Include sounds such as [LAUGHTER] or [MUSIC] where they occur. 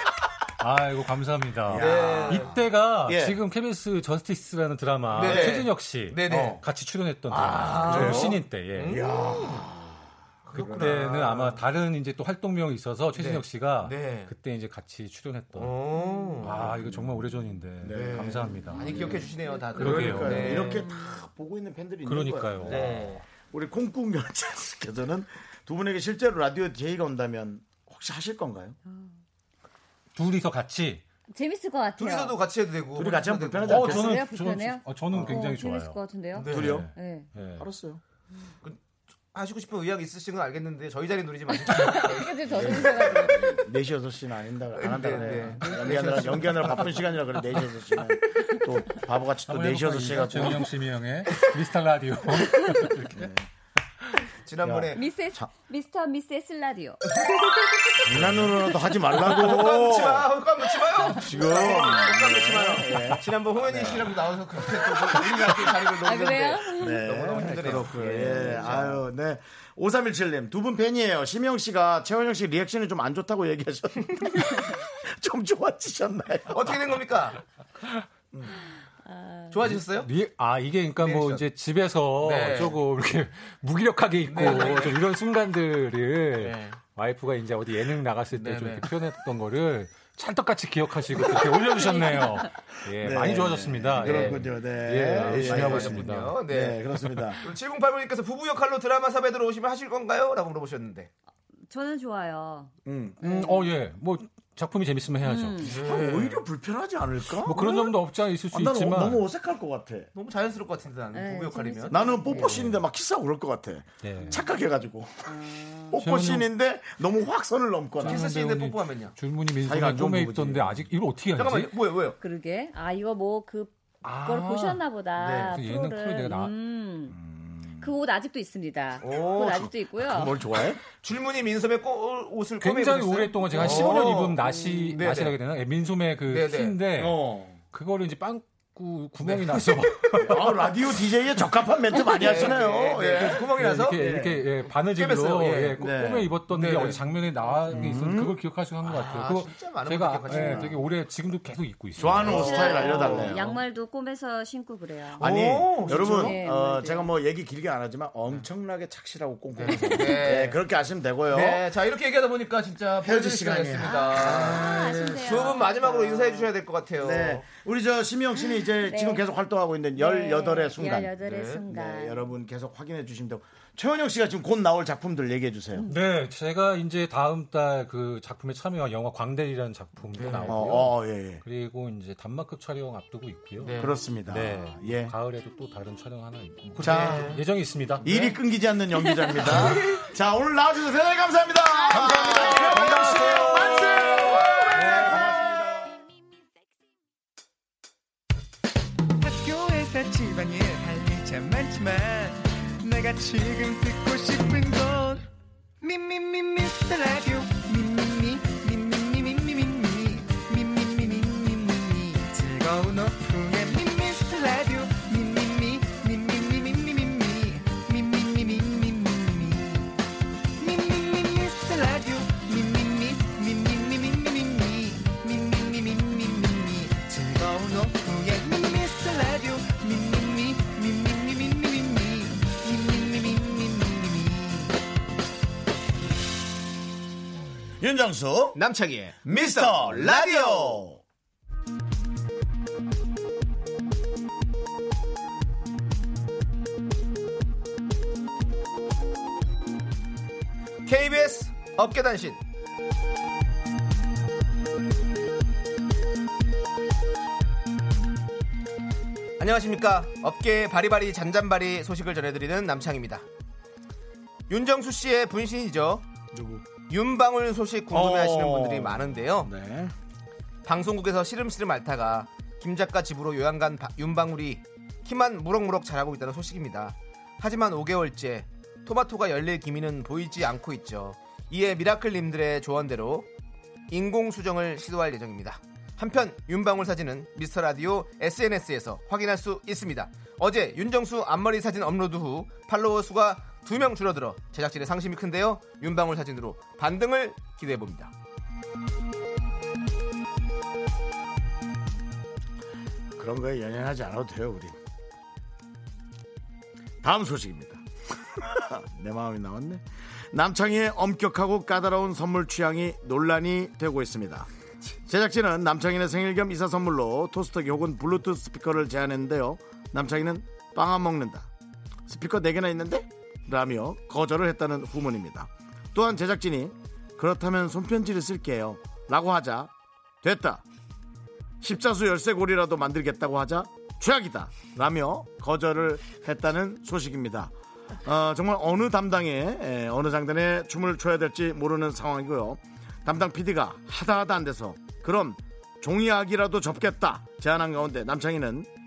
아이고 감사합니다. 네. 이때가 예. 지금 KBS 저스티스라는 드라마 네. 최진혁 씨 [LAUGHS] 네네. 아. 어, 같이 출연했던 드라마 그래요? 음. 그 신인 때. 예. 그때는 아마 다른 이제 또 활동명이 있어서 최진혁 네. 씨가 네. 어. 그때 이제 같이 어. 출연했던. 오. 아 이거 정말 오래전인데 감사합니다. 많이 네. 기억해 주시네요 다들. 그러게요. 그러니까요. 네. 이렇게 아. 다 보고 있는 팬들이 있는 그러니까요. 거예요. 네. 우리 콩꿍 연차께서는 두 분에게 실제로 라디오 DJ가 온다면 혹시 하실 건가요? 둘이서 같이. 재밌을 것 같아요. 둘이서도 같이 해도 되고. 둘이 같이 하면 혼자서도 불편하지 되고. 않겠어요? 그래요? 불편해요? 저는, 어, 저는 굉장히 어, 재밌을 것 좋아요. 같은데요. 네. 둘이요? 네. 예. 알았어요. 하시고 싶은 의향 있으신 건 알겠는데 저희 자리 누리지 마시고. [LAUGHS] 그래서 저 재밌어가지고 4시 6시는 안 한다 안 한다 네, 그래. 네. 연기하느라 연기하느라 바쁜 시간이라 그래. 4시 6시는 또 바보같이 또 4시 6시 갖고 정영 [LAUGHS] 심의영의 미스터 라디오. 지난번에 미세스 미스터 미세스 라디오. 장난으로라도 [LAUGHS] 하지 헛간 말라고. 묻지 마, 헛간 묻지 어, 마요. 지금 아, 헛간 묻지 예. 마요. 지난번 네. 홍현희 씨랑 나와서 그렇게 또 우리 같은 자리를 놓는데. 아 그래요? 네. 너무너무 힘드네요. 그렇고요. 예, 예. 아유, 네. 5317님, 두 분 팬이에요. 심영 씨가 최원영 씨 리액션이 좀 안 좋다고 얘기하셨는데. [LAUGHS] 좀 좋아지셨나요? 어떻게 된 겁니까? 음. 좋아지셨어요? 리- 아 이게 그러니까 뭐 리액션. 이제 집에서 네. 조금 이렇게 무기력하게 있고 네, 네, 네. 좀 이런 순간들을 네. 와이프가 이제 어디 예능 나갔을 때 네, 좀 네. 이렇게 표현했던 거를 찰떡같이 기억하시고 이렇게 [LAUGHS] 올려주셨네요. 예, 네. 많이 좋아졌습니다. 예. 그렇군요. 네. 예, 열심히 예, 하고 예. 있습니다. 좋아지셨군요. 네, 네. 그렇습니다. 7085님께서 부부 역할로 드라마 섭외 들어오시면 하실 건가요? 라고 물어보셨는데. 저는 좋아요. 음, 어 예, 뭐 작품이 재밌으면 해야죠. 음. 아, 오히려 불편하지 않을까? 뭐 그런 점도 없지 않아 있을 수 아, 나는 있지만 너무 어색할 것 같아. 너무 자연스러울 것 같은데 나는 네, 부부 역할이면 나는 뽀뽀씬인데 막 키스하고 그럴 것 같아. 네. 착각해가지고. 뽀뽀씬인데 너무 확 선을 넘거나. 키스 씬인데 배우님. 뽀뽀하면요. 줄무늬 민소매 자기가 안 좋은 꿈에 부분이에요. 입던데 아직 이걸 어떻게 하지? 잠깐만 뭐예요 왜요? 그러게. 아 이거 뭐그 아, 그걸 보셨나 보다. 네, 그 예능 프로를. 음. 프로에 내가 나- 그 옷 아직도 있습니다. 오, 그옷 아직도 있고요. 뭘 좋아해? 줄무늬 민소매 꼬, 옷을 꼬매 굉장히 입으셨어요? 오랫동안 제가 한 어. 음, 15년 입은 나시 네네. 나시라게 되나 예, 민소매 그 네네. 네. 티인데 어. 그거를 이제 빵꾸 [LAUGHS] 구멍이 나서 아, 라디오 DJ에 적합한 멘트 많이 네, 하시네요. 네, 예. 그래서 구멍이 나서 이렇게 이렇게 예, 바느질로 꿰맸어요. 예. 예, 꼬- 네. 꿈에 입었던 게 네네. 음. 어디 장면에 나와 게 있었는데 그걸 기억하시고 한 것 같아요. 아, 그거 진짜 많은 걸 제가 기억하시구나. 예, 되게 오래 지금도 계속 입고 있어요. 좋아하는 옷 스타일 어, 알려달래요. 양말도 꼬매서 신고 그래요. 아니 오, 여러분 네, 어, 맞아요. 제가 뭐 얘기 길게 안 하지만 엄청나게 착실하고 꼼꼼해요. 네. 네, 그렇게 아시면 되고요. 네, 자 이렇게 얘기하다 보니까 진짜 헤어질 시간이에요. 시간이었습니다. 아, 아쉽네요. 두 분 마지막으로 인사해 주셔야 될 것 같아요. 네. 우리 저 심희영 씨는 이제 네. 지금 계속 활동하고 있는 18의 순간. 18의 네, 순간. 네, 여러분 계속 확인해 주시면 되고 최원영 씨가 지금 곧 나올 작품들 얘기해 주세요. 네, 제가 이제 다음 달 그 작품에 참여한 영화 광대리라는 네. 작품도 어, 나오고요. 어, 예, 예. 그리고 이제 단막극 촬영 앞두고 있고요. 네. 그렇습니다. 예. 가을에도 또 다른 촬영 하나 있고. 자. 네, 예정이 있습니다. 일이 끊기지 않는 [LAUGHS] 연기자입니다. 자, 오늘 나와주셔서 대단히 감사합니다. 감사합니다. 네, 건강하세요. 학교에서 집안일 할 일 참 많지만 내가 지금 듣고 싶은 건 미미미 미스터 라디오 미미미 미미미 미미미 미미미 미미미 즐거운 오후에 미스터 라디오 미미미 미미미 미미미 미미미 미미미 윤정수, 남창희의 미스터 라디오. KBS 업계단신. 안녕하십니까. 업계의 바리바리 잔잔바리 소식을 전해드리는 남창입니다. 윤정수 씨의 분신이죠. 누구? 윤방울 소식 궁금해하시는 어. 분들이 많은데요. 네. 방송국에서 시름시름 앓다가 김 작가 집으로 요양 간 바- 윤방울이 키만 무럭무럭 자라고 있다는 소식입니다. 하지만 5개월째 토마토가 열릴 기미는 보이지 않고 있죠. 이에 미라클님들의 조언대로 인공 수정을 시도할 예정입니다. 한편 윤방울 사진은 미스터 라디오 SNS에서 확인할 수 있습니다. 어제 윤정수 앞머리 사진 업로드 후 팔로워 수가 2명 줄어들어 제작진의 상심이 큰데요. 윤방울 사진으로 반등을 기대해 봅니다. 그런 거에 연연하지 않아도 돼요, 우린. 다음 소식입니다. [LAUGHS] 내 마음이 나왔네. 남창희의 엄격하고 까다로운 선물 취향이 논란이 되고 있습니다. 제작진은 남창희의 생일 겸 이사 선물로 토스터기 혹은 블루투스 스피커를 제안했는데요. 남창희는 빵 안 먹는다. 스피커 4개나 있는데? 라며 거절을 했다는 후문입니다. 또한 제작진이 그렇다면 손편지를 쓸게요. 라고 하자 됐다. 십자수 열쇠고리라도 만들겠다고 하자 최악이다 라며 거절을 했다는 소식입니다. 어, 정말 어느 담당에 에, 어느 장단에 춤을 춰야 될지 모르는 상황이고요. 담당 PD가 하다 하다 안 돼서 그럼 종이학이라도 접겠다 제안한 가운데 남창희는